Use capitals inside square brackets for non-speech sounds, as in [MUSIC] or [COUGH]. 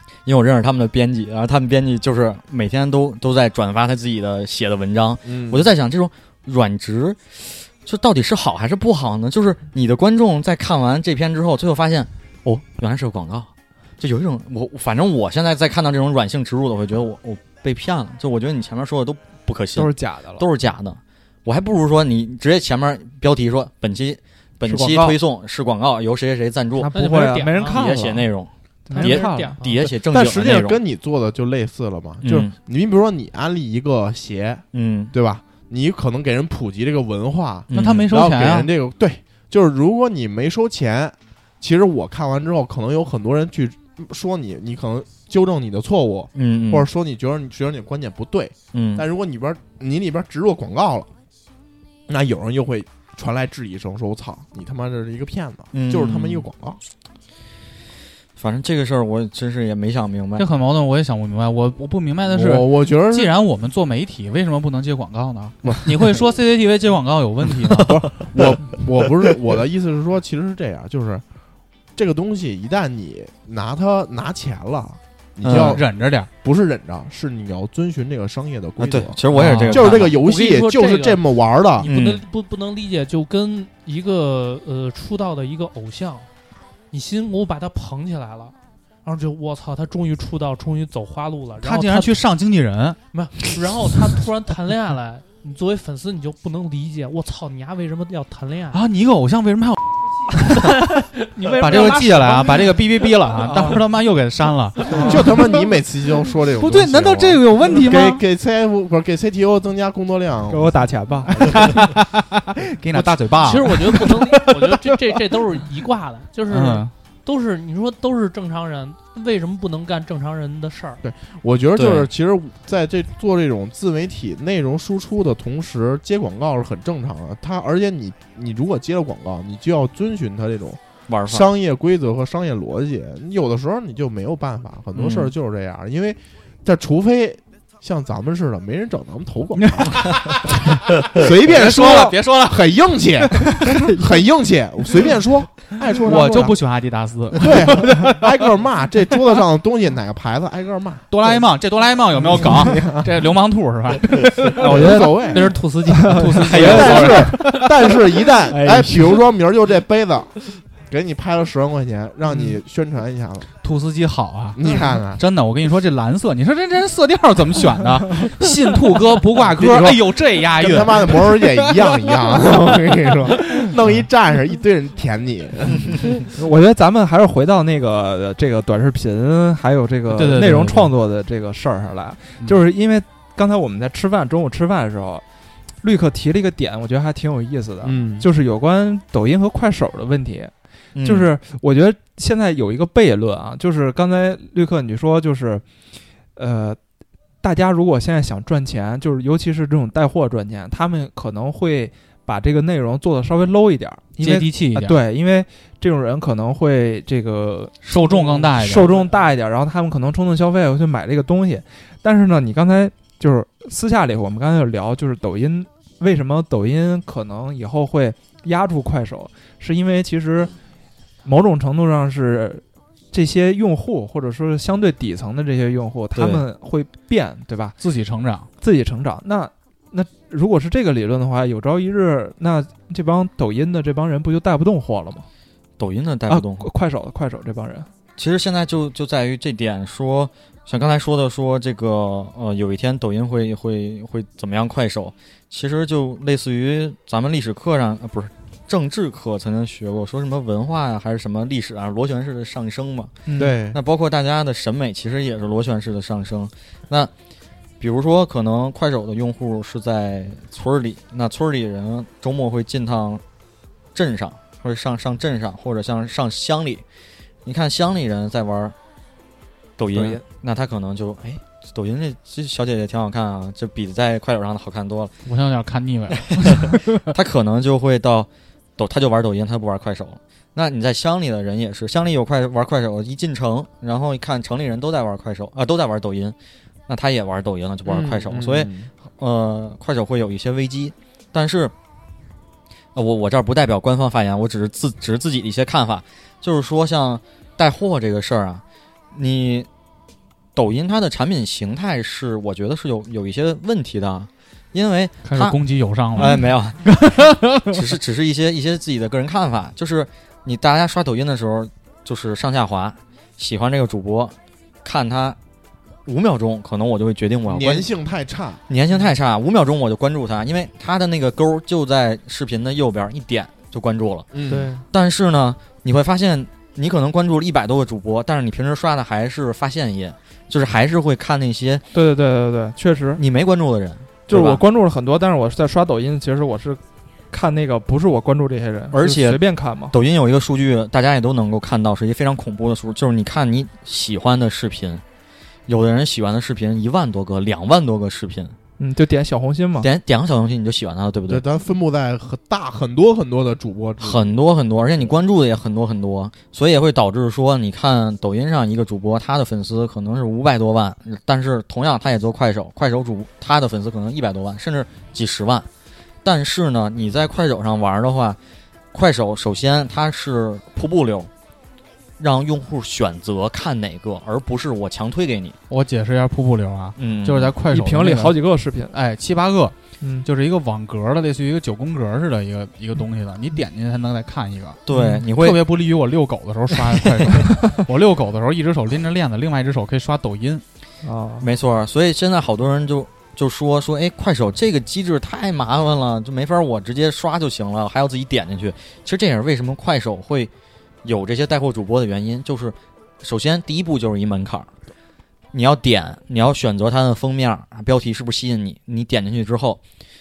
因为我认识他们的编辑，然后他们编辑就是每天都都在转发他自己的写的文章，嗯我就在想，这种软直，就到底是好还是不好呢？就是你的观众在看完这篇之后，最后发现，哦，原来是个广告，就有一种我反正我现在在看到这种软性植入的，我会觉得我我被骗了，就我觉得你前面说的都不可信，都是假的了，都是假的，我还不如说你直接前面标题说本期本期是广告推送是广告，由谁谁谁赞助那，那不就会没人啊，点没人了看底下了，写内容，没底人下看点儿嗯了，底下写正经但实的际内上容，跟你做的就类似了嘛。就是嗯你比如说你安利一个鞋，嗯，对吧？你可能给人普及这个文化，那他没收然后给钱啊人？这个对，就是如果你没收钱，其实我看完之后，可能有很多人去说你，你可能纠正你的错误，嗯，嗯，或者说你觉得你觉得你的观点不对。嗯，但如果你边你里边植入广告了，那有人又会传来质疑声，说我操，你他妈这是一个骗子，嗯就是他妈一个广告。反正这个事儿我真是也没想明白这，很矛盾，我也想不明白。我我不明白的是，我我觉得既然我们做媒体，为什嗯么不能接广告呢？你会说 CCTV 接广告有问 [LAUGHS] 题吗？我我不是我的意思是说，其实是这样，就是这个东西一旦你拿它拿钱了，你就要、嗯忍着点儿，不是忍着，是你要遵循这个商业的啊规则。对，其实我也是这个看法，就是这个游我跟戏你说就是这个这么玩的你，不能嗯不不能理解，就跟一个呃出道的一个偶像，你辛苦把他捧起来了，然后就我操，他终于出道，终于走花路了，然他后竟然去上经纪人，没有，然后他突然谈恋爱了， [LAUGHS] 你作为粉丝你就不能理解，我操，你丫为什么要谈恋爱？啊！你一个偶像为什么还 [LAUGHS] 你为什么要把这要个拉记下来啊？把这个哔哔哔了 [LAUGHS] 啊！到时候他妈又给删 [LAUGHS] 了，就他妈你每期都说这种不东西。对？难道这个个有问题给吗？给 CF 不是给 CTO 增加工作量给？我打钱吧，给你俩大嘴巴。啊其实我觉得不能理，我觉得这这这都是一挂的，就是、嗯，都是你说都是正常人，为什么不能干正常人的事儿？我觉得就对是，其实在这做这种自媒体内容输出的同时，接广告是很正常的。它而且你你如果接了广告，你就要遵循它这种玩法，商业规则和商业逻辑。有的时候你就没有办法，很多事儿嗯就是这样。因为但除非像咱们似的，没人找咱们投广告，随便说了，别说了，很硬气，很硬气，随便说，爱说啥我说就啥不喜欢阿迪达斯。对，挨个儿骂。这桌子上的东西哪个牌子，挨个儿骂， [LAUGHS] 哆啦 A 梦，这哆啦 A 梦有没有 [LAUGHS] 梗？这流氓兔 [LAUGHS] 是吧？我觉无得所谓。那是 [LAUGHS] 兔司机，兔司机，但是，但是，一旦哎哎，比如说明儿就这杯子，给你拍了十万块钱，让你宣传一下子，兔司机好啊！你看看，真的，我跟你说，这蓝色，你说这这色调怎么选 [LAUGHS] 的？信兔哥不挂你科，说哎呦，这押韵跟他妈的魔兽世界一样一样。我跟你说， [LAUGHS] 弄一战士，一堆人舔你，我觉得咱们还是回到那个呃这个短视频还有这个对对对内容对对创作的这个事儿上来嗯，就是因为刚才我们在吃饭，中午吃饭的时候，绿客提了一个点，我觉得还挺有意思的，嗯就是有关抖音和快手的问题。嗯就是我觉得现在有一个悖论啊，就是刚才绿客你说就是，呃，大家如果现在想赚钱，就是尤其是这种带货赚钱，他们可能会把这个内容做的稍微 low 一点儿，因 [LAUGHS] 接为地气一啊点，，对，因为这种人可能会这个受众更大一点，受众大一点，然后他们可能冲动消费，我去买这个东西。但是呢，你刚才就是私下里我们刚才就聊，就是抖音为什么抖音可能以后会压住快手，是因为其实某种程度上是。这些用户，或者说是相对底层的这些用户，他对们会变，对吧？自己成长。自己成长。那那如果是这个理论的话，有朝一日，那这帮抖音的这帮人不就带不动货了吗？抖音的带不动啊，快快手的快手这帮人，其实现在就就在于这点说，像刚才说的说这个呃，有一天抖音会会会怎么样快手，其实就类似于咱们历史课上呃不是政治课曾经学过，说什么文化呀、还是什么历史啊螺旋式的上升嘛。嗯对，那包括大家的审美其实也是螺旋式的上升。那比如说，可能快手的用户是在村儿里，那村儿里人周末会进趟镇上，或者上上镇上，或者像上乡里。你看乡里人在玩抖音，抖音那他可能就哎，抖音这这小姐姐挺好看啊，这比在快手上的好看多了。我现在有点看腻歪了，他可能就会到抖他就玩抖音，他不玩快手。那你在乡里的人也是，乡里有快玩快手，一进城，然后一看城里人都在玩快手啊、都在玩抖音，那他也玩抖音了，就不玩快手。嗯所以呃，快手会有一些危机，但是，呃、我我这儿不代表官方发言，我只是自只是自己的一些看法，就是说像带货这个事儿啊，你抖音它的产品形态是我觉得是有有一些问题的，啊因为开始他攻击友商了。哎，没有， [LAUGHS] 只是只是一些一些自己的个人看法，就是你大家刷抖音的时候，就是上下滑，喜欢这个主播，看他五秒钟，可能我就会决定我要关粘性太差，粘性太差，五秒钟我就关注他，因为他的那个勾就在视频的右边，一点就关注了。嗯，对，但是呢，你会发现，你可能关注了一百多个主播，但是你平时刷的还是发现页，就是还是会看那些对对对对对，确实，你没关注的人，就对是吧我关注了很多，但是我是在刷抖音，其实我是看那个不是我关注这些人，而且就随便看嘛。抖音有一个数据，大家也都能够看到，是一个非常恐怖的数，就是你看你喜欢的视频，有的人喜欢的视频一万多个、两万多个视频，嗯，就点小红心嘛。点点个小东西你就喜欢它了，对不对，对？咱分布在很大很多很多的主播之嗯很多很多，而且你关注的也很多很多，所以也会导致说，你看抖音上一个主播，他的粉丝可能是五百多万，但是同样他也做快手，快手主他的粉丝可能一百多万，甚至几十万。但是呢，你在快手上玩的话，快手首先它是瀑布流，让用户选择看哪个，而不是我强推给你。我解释一下瀑布流啊，嗯，就是在快一手屏里那个好几个视频，哎七八个，嗯，就是一个网格的，类似于一个九宫格似的一个一个东西的，你点进去才能再看一个。对，你会特别不利于我遛狗的时候刷快 [LAUGHS] 手。我遛狗的时候，一只手拎着链子，另外一只手可以刷抖音。啊，没错儿，所以现在好多人就就说说，哎，快手这个机制太麻烦了，就没法儿我直接刷就行了，还要自己点进去。其实这也是为什么快手会有这些带货主播的原因，就是首先第一步就是一门槛儿，你要点，你要选择它的封面儿标题是不是吸引你，你点进去之后